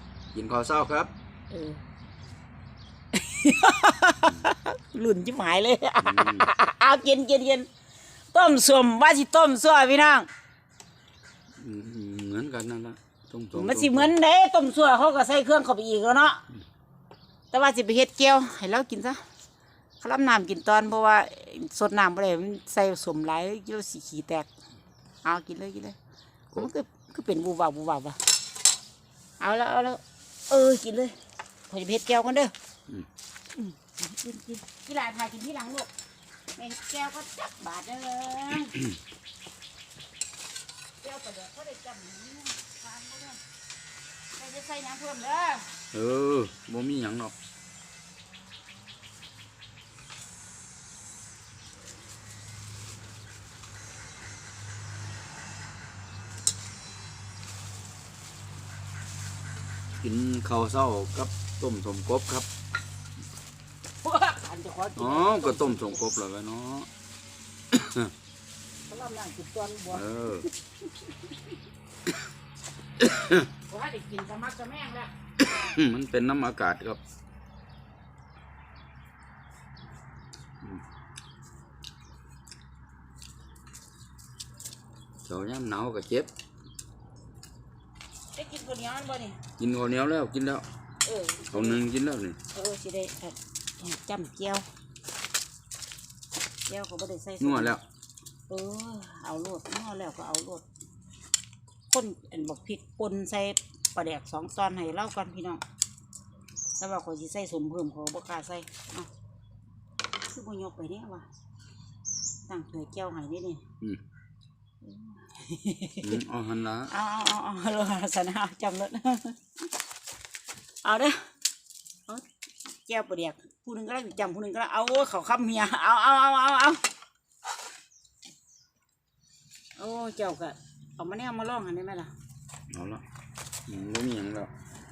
กินข้าวเช้าครับเออหลุ่นจิ๋มหายเลยมเอากินกินกินต้มสมว่าสิต้มซัวพี่น้องอืมเหมือนกันนั่นละต้มต้มันสิเหมือนเด้ต้มซัวเขาก็ใส่เครื่องเข้าไปอีกแล้วเนาะแต่ว่าสิไปเฮ็ดแก้วให้เรากินซะคลำน้ำกินตอนเพราะว่าสดน้ำบ่ได้มันใส่สมหลายเดี๋ยวสิขี้แตก เอากินเลยกินเลยมันก็คือเป็นบูบาบูบาบะเอาแล้วเอาแล้วเออกินเลยพอจะไปเฮ็ดแก้วกันเด้ออืมอืมกินกินที่หลานพากินที่หลังลูกแม่แก้วก็จับบาทเด้อแก้วประเดี๋ยวเขาได้จำนี่ทานเขาเด้อใครจะใส่น้ำเพิ่มเด้อเออบ่มีหยังหรอก กินข้าวเช้ากับต้มสมกบครับอันจะขอกินอ๋อก็ต้มสมกบแล้วกันเนาะเขาลำล่างกินตอนบัวเออเพราะว่าได้กินสมักสะแม่งแล้วมันเป็นน้ำอากาศครับอืมเจ้าย่ำหนาวก็เจ็บ ได้กินคนเดียวมันบ่นี่กินข้าวเหนียวแล้วกินแล้วเออข้าวหนึ่งกินแล้วนี่เออสิได้เอ่อจำเจียวเจียวเขาบ่ได้ใส่นัวแล้ว เออเอาโลดนัวแล้วก็เอาโลดคนอันบอกพริกป่นใส่ปลาแดกสองตอนให้เล่าก่อนพี่น้องแต่ว่าเขาสิใส่สมเพิ่มเขาบ่กล้าใส่เอ้าคือบ่ยกไปเนี่ยวะตั้งเผื่อเจียวให้นี่นี่อืม อืมเอาหันละเอาเอาเอาเอาเลยสนาจำเลยเอาเด้อเอาแก้วปลาเดียกผู้หนึ่งก็ได้จำผู้หนึ่งก็ได้เอาเขาคำเมียเอาเอาเอาเอาเอาโอ้เจ้าก็เอามาเนี่ยมาล่องหันได้ไหมล่ะเอาละอืมบ่มีหยังแล้ว